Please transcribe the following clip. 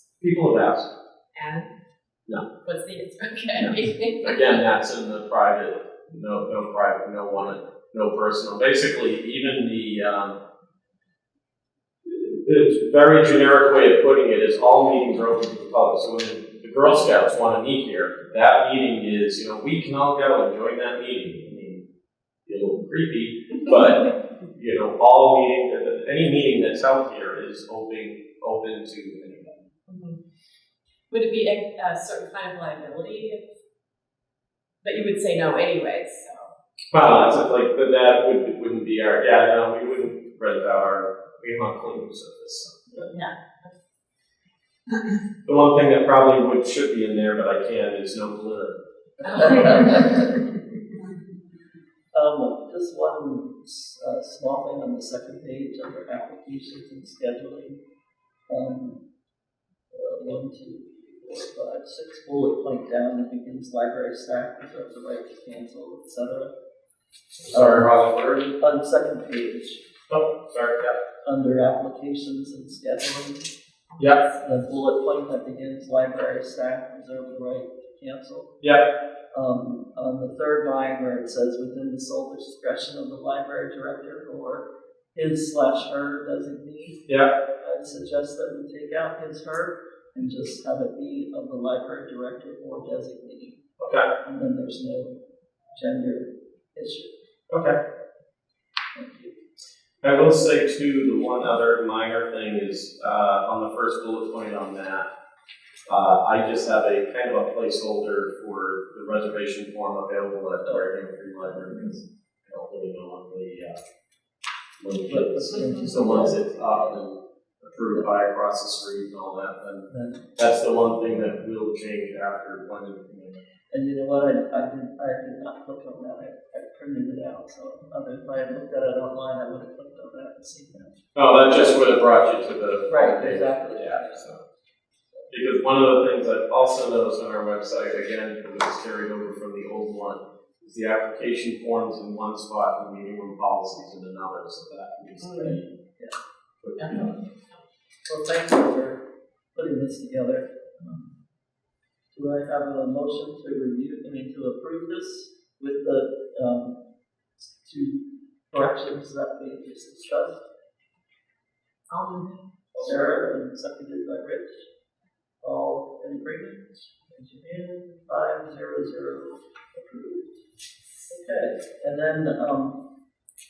People have asked, And? No. What's the answer? Okay. again, that's in the private, no, no private, no one, no personal, basically, even the, um, the very generic way of putting it is all meetings are open to the public, so when the Girl Scouts wanna meet here, that meeting is, you know, we can all go and join that meeting, I mean, be a little creepy, but, you know, all meeting, any meeting that's held here is open, open to anyone. Mhm. Would it be a, a certain kind of liability if, but you would say no anyways, so. Well, that's it, like, but that would, wouldn't be our, yeah, no, we wouldn't rent out our, we want clean surface. Yeah. The one thing that probably would, should be in there, but I can't, is no glitter. Um, just one uh, small thing on the second page under applications and scheduling. Um, uh, one, two, three, four, five, six bullet point down, it begins library staff reserve the right to cancel, et cetera. Sorry, wrong word. On the second page, Oh, sorry, under applications and scheduling, yeah. the bullet point that begins library staff reserve the right to cancel. Yep, yep, um, on the third line where it says within the sole discretion of the library director or his slash her designee, yep. I'd suggest that we take out his her and just have it be of the library director or designee. Okay, And then there's no gender issue. okay. Thank you. I will say too, the one other minor thing is, uh, on the first bullet point on that, uh, I just have a kind of a placeholder for the reservation form available at the Reading Free Library, because I don't really know uh, on the, uh, But locations. let's go to So once it's up and uh, approved by across the street and all that, then then. that's the one thing that will change after planning commission. And you know what, I, I did, I did not click on that, I, I printed it out, so other, if I had looked at it online, I would have clicked on that and seen that. No, that just would have brought you to the. Right, exactly. Yeah, so. Because one of the things I've also noticed on our website, again, because it's carried over from the old one, is the application forms in one spot and the meeting room policies in another, so that needs to be. Yeah. put Yeah. together. Well, thank you for putting this together. Um, Do I have a motion to review, I mean, to approve this with the, um, two corrections that we just discussed? Um, Sarah and seconded by Rich. All in agreement? Raise your hand. Five, zero, zero, approved. Okay, and then, um,